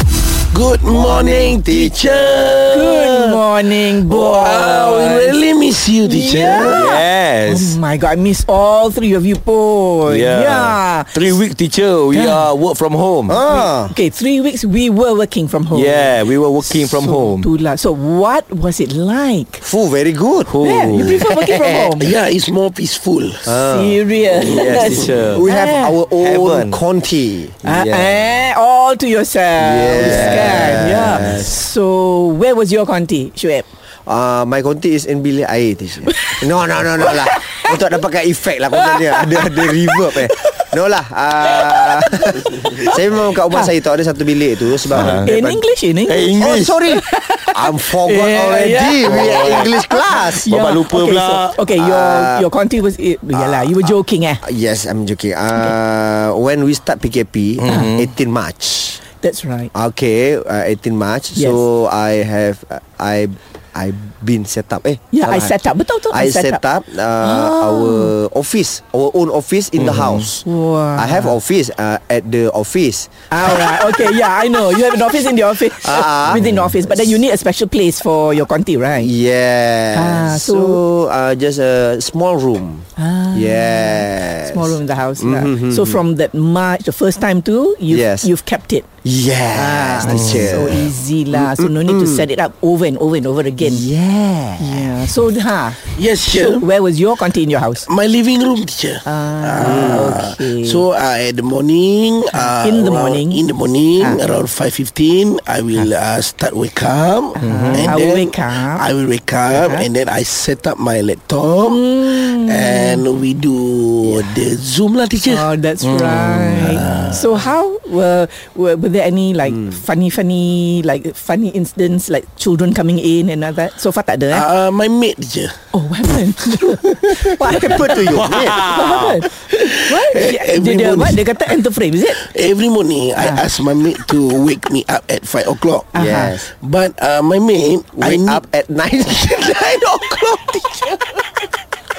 Good morning, teacher. Good morning, boy. Oh, we really miss you, teacher. Yeah. Yes. Oh my god, I miss all three of you, boy. yeah. Three week, teacher. We are work from home. Ah. Okay, three weeks we were working from home. Yeah, we were working from so, home. Itulah. So what was it like? Fuh, very good. Oh. Yeah, you prefer working from home? Yeah, it's more peaceful. Serious. Yes, teacher. We have Yeah. our own Heaven. conti. Ah, Yeah. eh, all to yourself. Yes. Kan? Yeah. So where was your conti, Shuib? Uh, my conti is in bilik air teacher. No, no, no, no lah. Untuk dapatkan efek lah konten dia. Ada ada reverb eh. No lah. Uh, saya memang kat rumah saya tu ada satu bilik tu sebab In Ah. Eh, English, in English. Eh, English. Oh sorry. I'm forgot Yeah, already. yeah. We are English class. Bapak lupa okay, pula. Ah. So, okay, your Ah. your conti was it. Yalah, you were joking eh. Yes, I'm joking. Uh, when we start PKP, Mm-hmm. 18 March. That's right. Okay, uh, 18 March. Yes. So I have uh, I I been set up. Eh, Yeah, I salah. set up. Ah. Betul tu, I, set, up, uh, our office, our own office in the house. Wah. I have office uh, at the office. Alright, okay, yeah, I know. You have an office in the office, Ah, ah. within the office, but then you need a special place for your conti, right? Yes. Ah, so uh, just a small room. Ah, Yes. Small room in the house. yeah. So from that March, the first time too, you've, Mm-hmm, Yes. you've kept it. Yes, teacher. Ah. so e- easy lah. So no need to set it up over and over and over again. yeah. Yeah. So ha, Yes, so sure. where was your conti in your house? My living room, teacher. Ah, okay. So uh, at the morning, uh, Ah. In the around- morning. Ah. in the morning around five fifteen, I will uh, start wake up, and Mm-hmm. I will then wake up. Uh-huh. I will wake up, and then I set up my laptop, and we do the Zoom lah, teacher. Mm. Oh, that's Hmm. right. Ah. so how were, were were there any like Hmm. funny, funny, like funny incidents, like children coming in and all that? So far tak ada. Eh? Ah. Uh, my maid, teacher. oh, what happened? what happened? Put to you. Yeah. What happened? What? Dia, dia, dia, Everyone- what? Dia kata enter frame, is it? Every morning, I ask my maid to wake me up at five o'clock. Ah. Yes. But uh, my maid, I Wake need up at nine. nine o'clock, teacher. yes.